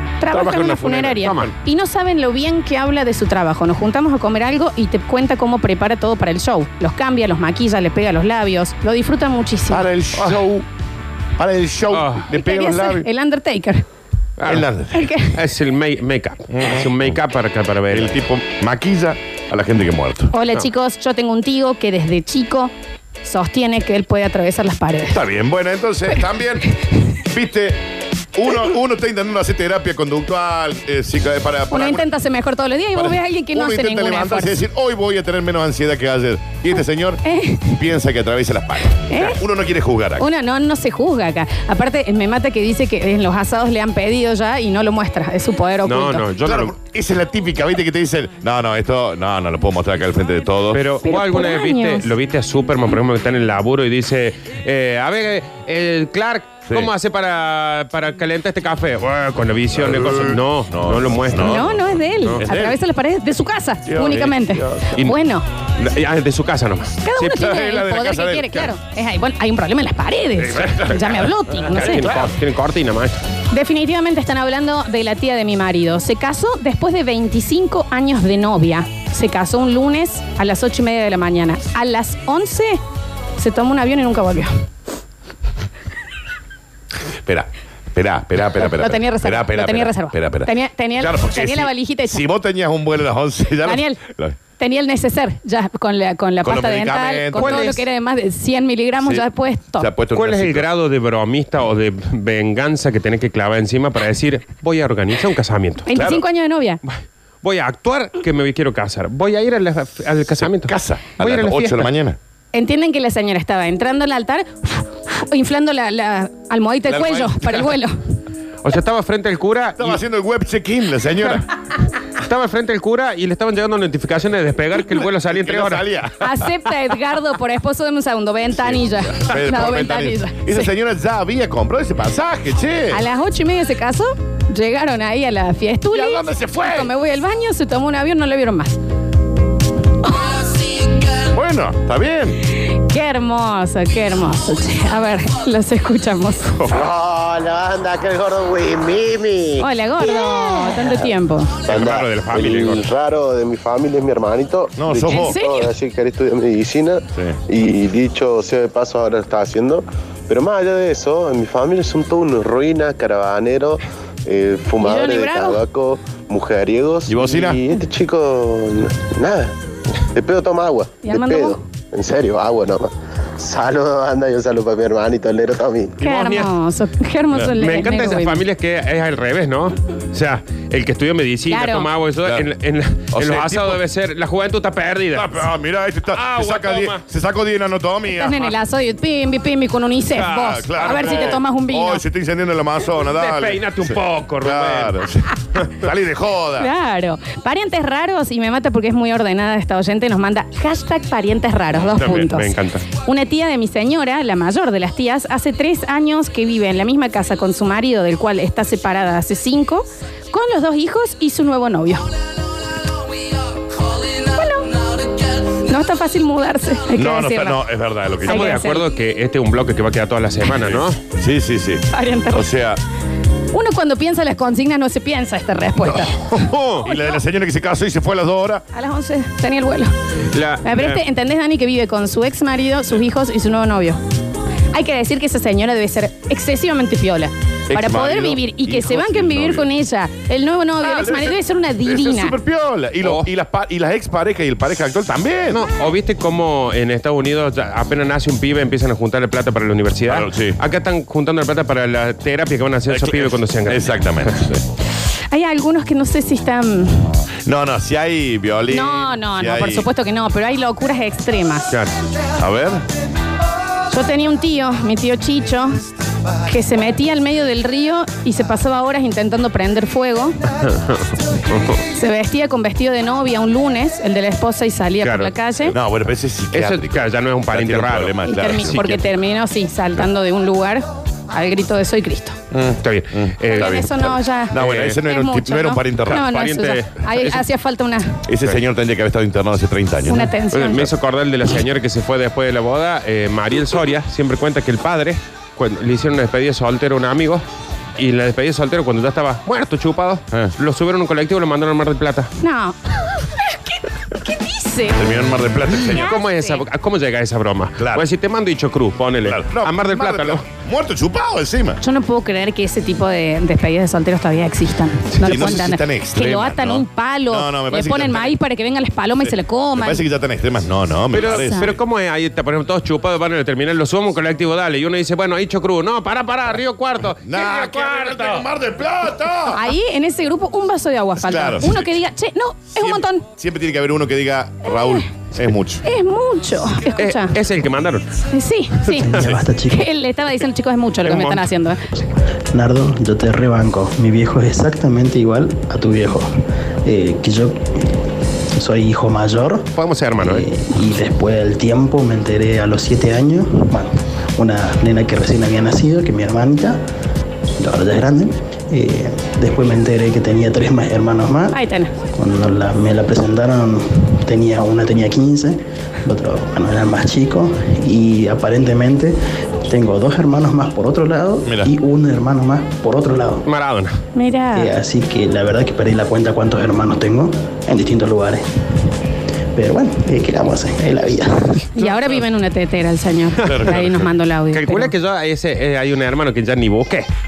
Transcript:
Trabaja, en una funeraria. Está mal. Y no saben lo bien que habla de su trabajo. Nos juntamos a comer algo y te cuenta cómo prepara todo para el show. Los cambia, los maquilla, le pega los labios. Lo disfruta muchísimo. Para el show. Para el show. Ah. Le pego Quería los ser labios. El Undertaker. El Lander. El que- Es el make- make-up. Es un make-up para, para ver. El tipo maquilla a la gente que ha muerto. Hola chicos, yo tengo un tío que desde chico sostiene que él puede atravesar las paredes. Está bien. Bueno, entonces también, viste, uno, uno está intentando hacer terapia conductual, eh, psico- eh, para, para- Uno intenta hacer mejor todos los días y vos para- ves a alguien que no uno hace intenta ningún levantarse esfuerzo. y decir, hoy voy a tener menos ansiedad que ayer. Y este señor Eh. piensa que atraviesa las paredes. Eh. Uno no quiere jugar acá. Uno no, no se juzga acá. Aparte, me mata que dice que en los asados le han pedido ya y no lo muestra. Es su poder oculto. No, no, yo Claro, no lo- esa es la típica, viste, que te dicen, no, no, esto, no, no lo puedo mostrar acá al frente de todos. Pero, Pero vos alguna por vez viste, años. lo viste a Superman, por ejemplo, que está en el laburo y dice, eh, a ver, eh, el Clark, Sí. ¿cómo hace para, para calentar este café? Bueno, con la visión de cosas. No, no, lo muestra. No, no es de él. No. Es de él. Atraviesa las paredes de su casa Dios, únicamente. Dios. Y- Bueno, Ah, de su casa nomás. cada Sí, uno tiene pero es la el de la poder casa que de él, quiere, claro. claro. Es ahí. Bueno, hay un problema en las paredes. ya me habló, Tim, no sé. tiene, cor- tiene cortina, más. Definitivamente están hablando de la tía de mi marido. Se casó después de 25 años de novia. Se casó un lunes a las 8 y media de la mañana. A las 11 se tomó un avión y nunca volvió. Espera, espera, espera, espera. Lo tenía reservado, lo tenía reservado. Espera, espera. Tenía- tenía- porque tenía la valijita hecha. Si vos tenías un vuelo a las 11, ya lo- Daniel, lo- tenía el neceser ya con la, con la Con los pasta dental, medicamentos. con todo ¿Cuál lo es? que era de más de 100 miligramos sí, ya después todo. se ha puesto en ¿Cuál una es el psico- grado de bromista o de venganza que tenés que clavar encima para decir, voy a organizar un casamiento? 25 claro. años de novia. Voy a actuar que me quiero casar. Voy a ir a la- al casamiento. Casa, a Voy las ir 8 de fiesta. la mañana. Entienden que la señora estaba entrando al altar, inflando la, la almohadita La del cuello almohadita. para el vuelo. O sea, estaba frente al cura. Estaba y- haciendo el web check-in, la señora. Estaba frente al cura y le estaban llegando notificaciones de despegar que el vuelo salía en Que tres no horas. salía. Acepta a Edgardo por esposo de un segundo. Ventanilla. Pedro, No, por ventanilla. ventanilla. Esa Sí. señora ya había comprado ese pasaje, che. A las ocho y media se casó, llegaron ahí a la fiestuli. ¿Y a dónde se fue? Dijo, Me voy al baño, se tomó un avión, no le vieron más. Bueno, está bien. Qué hermoso, qué hermoso. che. A ver, los escuchamos. Hola, anda, acá el gordo Mimi. Hola, gordo. Tanto tiempo. El raro de la familia, el El gordo. raro de mi familia es mi hermanito. No, De sos chico, vos. ¿En serio? Así que él estudia medicina. Sí. Y, y dicho sea de paso, ahora lo está haciendo. Pero más allá de eso, en mi familia son todos unos ruinas, caravaneros, eh, ¿Y fumadores Johnny de Bravo? tabaco, mujeriegos. ¿Y bocina? Y este chico, nada. De pedo toma agua. ¿Y De Armando pedo. vos? En serio, agua nomás. Saludos, anda, yo saludo para mi hermanito, el negro también. Qué Bosnia. hermoso. Qué hermoso el Me el encantan negro esas Willy. familias que es al revés, ¿no? O sea, el que estudia medicina, Claro. toma agua, eso Claro. en, en- O en sea, los asados tipo- debe ser, la juventud está perdida. Ah, mira, este está, Agua, se, saca toma. 10 se sacó 10 en anatomía. Estás en el asado y pimbi, pimbi con unicef. Ah, vos. claro. a ver si te tomas un vino. Hoy se está incendiando el Amazonas, dale. Despeínate un poco, Rubén. Claro. sí. Salí de joda. Claro. Parientes raros, y me mata porque es muy ordenada esta oyente, nos manda hashtag parientes raros, dos También, puntos. me encanta. Una tía de mi señora, la mayor de las tías, hace tres años que vive en la misma casa con su marido, del cual está separada hace cinco, con los dos hijos y su nuevo novio. Bueno, no está fácil mudarse, hay que No, no, decirlo. está- no, es verdad lo que Hay Estamos que de hacer. acuerdo que este es un bloque que va a quedar toda la semana, ¿no? Sí, sí, sí. Parientes O raros. sea, Uno cuando piensa las consignas no se piensa esta respuesta. oh, y la de la señora que se casó y se fue a las dos horas. A las 11 tenía el vuelo. La- Me parece, este, ¿entendés, Dani, que vive con su ex marido, sus hijos y su nuevo novio? Hay que decir que esa señora debe ser excesivamente piola. Para poder marido, vivir y que se hijos banquen y vivir novio. Ah, con ella, el nuevo novio, el ex marido, debe ser una Es divina. súper piola. Y, lo- Oh. y las, pa- y las ex parejas y el pareja actual también. No, o viste cómo en Estados Unidos ya apenas nace un pibe empiezan a juntarle plata para la universidad. Claro, sí. Acá están juntando la plata para la terapia que van a hacer esos Ex- pibes cuando sean grandes. Exactamente. sí. Hay algunos que no sé si están. No, no, si hay violín. No, no, si no, hay- por supuesto que no, pero hay locuras extremas. Claro. A ver. Yo tenía un tío, mi tío Chicho, que se metía al medio del río y se pasaba horas intentando prender fuego. Se vestía con vestido de novia un lunes, el de la esposa, y salía Claro. por la calle. No, bueno, pero ese es Eso psiquiátrico. claro, ya no es un Ya pariente tiene un raro. problema, Y Ah, claro, termi- sí. porque terminó, sí, saltando de un lugar al grito de soy Cristo. Mm, está bien. Eh, Bien, eso no, ya. No, bueno, ese no era, es un, tip- mucho, no era un pariente raro. No, no, eso Pariente- ya- ahí eso- hacía falta una, Ese señor tendría que haber estado internado hace 30 años. una ¿no? Bueno, tensión. Me hizo acordar el de la señora que se fue después de la boda, eh, Mariel Soria, siempre cuenta que el padre, cuando le hicieron una despedida de soltero a un amigo, y la despedida de soltero cuando ya estaba muerto, chupado, Eh. lo subieron a un colectivo y lo mandaron al Mar del Plata. No. ¿Qué, qué dice? Terminó en Mar del Plata el señor. ¿Cómo, es esa, ¿Cómo llega esa broma? Claro. Pues si te mando Dicho Cruz, ponele. Claro. No, a Mar del Plata, ¿no? Muerto, chupado encima. Yo no puedo creer que ese tipo de despedidas de solteros todavía existan. Sí, No lo no puedo sé si entender. tan que lo extremas, atan a ¿no? un palo, No, no, me le parece que ponen tan- maíz para que vengan las palomas y se la Me coman. parece que ya están extremas. No, no, me Pero, parece. pero ¿cómo es? Ahí te ponemos todos chupados, van a terminar, lo subo a un colectivo, dale. Y uno dice, bueno, Dicho Cruz, no, para, para, Río Cuarto. No, Sí, que arreglaste con Mar del Plata! Ahí, en ese grupo, un vaso de agua falta. Claro, Uno sí. que diga, che, no, es un Siempre- montón. Eh. Siempre tiene que haber uno que diga, Raúl, es mucho. Es mucho. Es, Eh, Escucha. Eh, es el que mandaron. Sí, sí. Ya basta, chicos. Él le estaba diciendo, chicos, es mucho lo Es que un me están haciendo. montón. ¿eh? Nardo, yo te rebanco. Mi viejo es exactamente igual a tu viejo. Eh, que yo soy hijo mayor. Podemos ser hermanos, ¿eh? eh, y después del tiempo me enteré a los 7 años. Bueno, una nena que recién había nacido, que es mi hermanita, que ahora ya es grande. eh, después me enteré que tenía tres más hermanos más. Ahí tenés. Cuando la- me la presentaron, tenía una tenía 15, el otro bueno, era más chico y aparentemente tengo dos hermanos más por otro lado Mira. y un hermano más por otro lado. Maradona. Eh, Mira. así que la verdad que perdí la cuenta cuántos hermanos tengo en distintos lugares. Pero bueno, eh, ¿qué le vamos a hacer? Es la vida. Y ahora vive en una tetera el señor. Claro, Ahí claro. nos mandó el audio. Calcula que yo a ese, eh, hay un hermano que ya ni busqué.